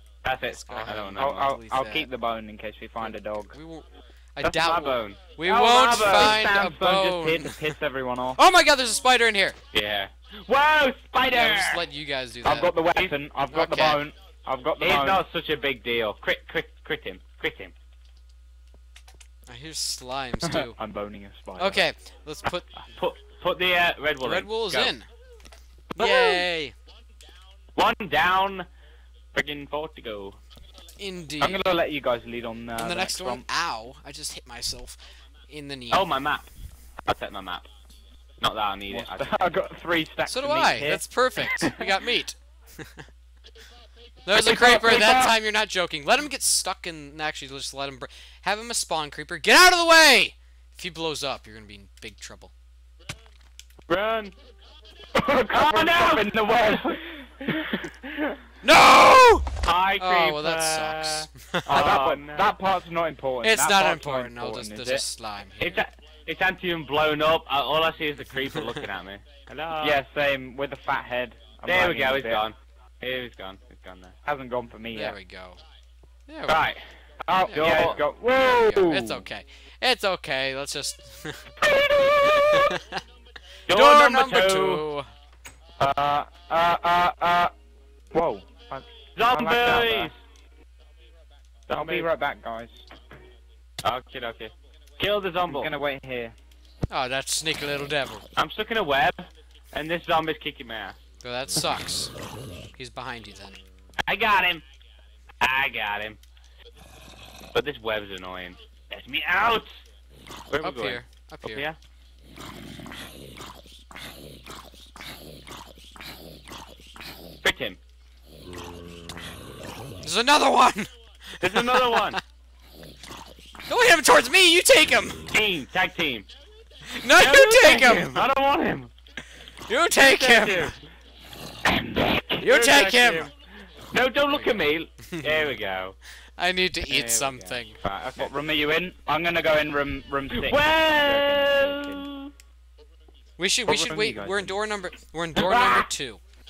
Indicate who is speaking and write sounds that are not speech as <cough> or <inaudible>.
Speaker 1: That's it.
Speaker 2: go
Speaker 1: I don't know.
Speaker 3: I'll, I'll, I'll keep the bone in case we find a dog.
Speaker 2: We won't. I
Speaker 1: That's
Speaker 2: doubt
Speaker 1: my bone.
Speaker 2: we
Speaker 1: Oh,
Speaker 2: won't
Speaker 1: my bone.
Speaker 2: find a bone.
Speaker 3: just hit, piss everyone off.
Speaker 2: Oh my god, there's a spider in here.
Speaker 1: Yeah. Whoa, spider!
Speaker 2: Yeah, I'll just let you guys do that.
Speaker 3: I've got the weapon. I've got the bone. I've got the
Speaker 1: It's
Speaker 3: bone.
Speaker 1: not such a big deal. Crit, crit, crit him. Crit him.
Speaker 2: I hear slimes too. <laughs>
Speaker 3: I'm boning a spider.
Speaker 2: Okay, let's put <laughs>
Speaker 1: Put, put the uh, red
Speaker 2: the
Speaker 1: wool
Speaker 2: red
Speaker 1: in.
Speaker 2: wool is
Speaker 1: Go.
Speaker 2: in. Yay!
Speaker 1: One down. Friggin' four to go.
Speaker 2: Indeed.
Speaker 3: I'm gonna let you guys lead on uh,
Speaker 2: and the next one, ow! I just hit myself in the knee.
Speaker 1: Oh, my map. I'll set my map. Not that I need it. I just- <laughs>
Speaker 3: I got three stacks.
Speaker 2: so do
Speaker 3: of meat
Speaker 2: I.
Speaker 3: Here.
Speaker 2: That's perfect. We got meat. <laughs> There's a creeper. That time you're not joking. Let him get stuck and Actually, just let him. Br- have him a spawn creeper. Get out of the way! If he blows up, you're gonna be in big trouble.
Speaker 1: Run. <laughs>
Speaker 3: oh
Speaker 1: no!
Speaker 3: In the well.
Speaker 2: No!
Speaker 1: Hi, creeper.
Speaker 2: Oh well, that sucks.
Speaker 3: Oh, that, part-
Speaker 1: no.
Speaker 3: that part's not important.
Speaker 2: it's
Speaker 3: That
Speaker 2: not
Speaker 3: part's
Speaker 2: important. I'll just there's
Speaker 3: it?
Speaker 2: a slime. Here.
Speaker 1: It's, a, it's Antium blown up. Uh, all I see is the creeper <laughs> looking at me. Hello.
Speaker 3: Yeah, same with the fat head. I'm
Speaker 1: There we go.
Speaker 3: a
Speaker 1: He's
Speaker 3: bit.
Speaker 1: gone. Here he's gone. He's gone there.
Speaker 3: Hasn't gone for me
Speaker 2: There
Speaker 3: yet.
Speaker 2: we go. There we
Speaker 1: Right.
Speaker 3: Oh,
Speaker 2: There
Speaker 3: yeah,
Speaker 2: we
Speaker 3: it's got.
Speaker 2: There we
Speaker 3: Whoa!
Speaker 2: go. It's okay. It's okay. Let's just. <laughs>
Speaker 3: Door,
Speaker 2: Door
Speaker 3: number,
Speaker 2: number
Speaker 3: two.
Speaker 2: two.
Speaker 3: Uh, uh, uh, uh. Whoa. I-
Speaker 1: Zombies!
Speaker 3: that, I'll be right back, guys.
Speaker 1: Okay, okay. Kill the zombie.
Speaker 3: I'm gonna wait here.
Speaker 2: Oh, that sneaky little devil.
Speaker 1: I'm stuck in a web, and this zombie's kicking my ass.
Speaker 2: Well, that sucks. He's behind you then.
Speaker 1: I got him. I got him. But this web's annoying. Let me out. Where are we
Speaker 2: Up
Speaker 1: going?
Speaker 2: here. Up
Speaker 1: Up
Speaker 2: here.
Speaker 1: here. Hit him.
Speaker 2: There's another one!
Speaker 1: There's another one. <laughs>
Speaker 2: Don't hit him towards me! You take him!
Speaker 1: team, tag team.
Speaker 2: No,
Speaker 1: No,
Speaker 2: you take him!
Speaker 1: I don't want him.
Speaker 2: You take
Speaker 1: Tag
Speaker 2: him!
Speaker 1: team.
Speaker 2: You take
Speaker 1: tag
Speaker 2: him!
Speaker 1: No, don't look at me. There we go. <laughs>
Speaker 2: I need to eat
Speaker 1: go.
Speaker 2: something.
Speaker 1: Right, okay.
Speaker 3: What room are you in? I'm gonna go in room room six.
Speaker 1: Well,
Speaker 2: We should we should wait. We're in
Speaker 3: in?
Speaker 2: door number we're in door number two.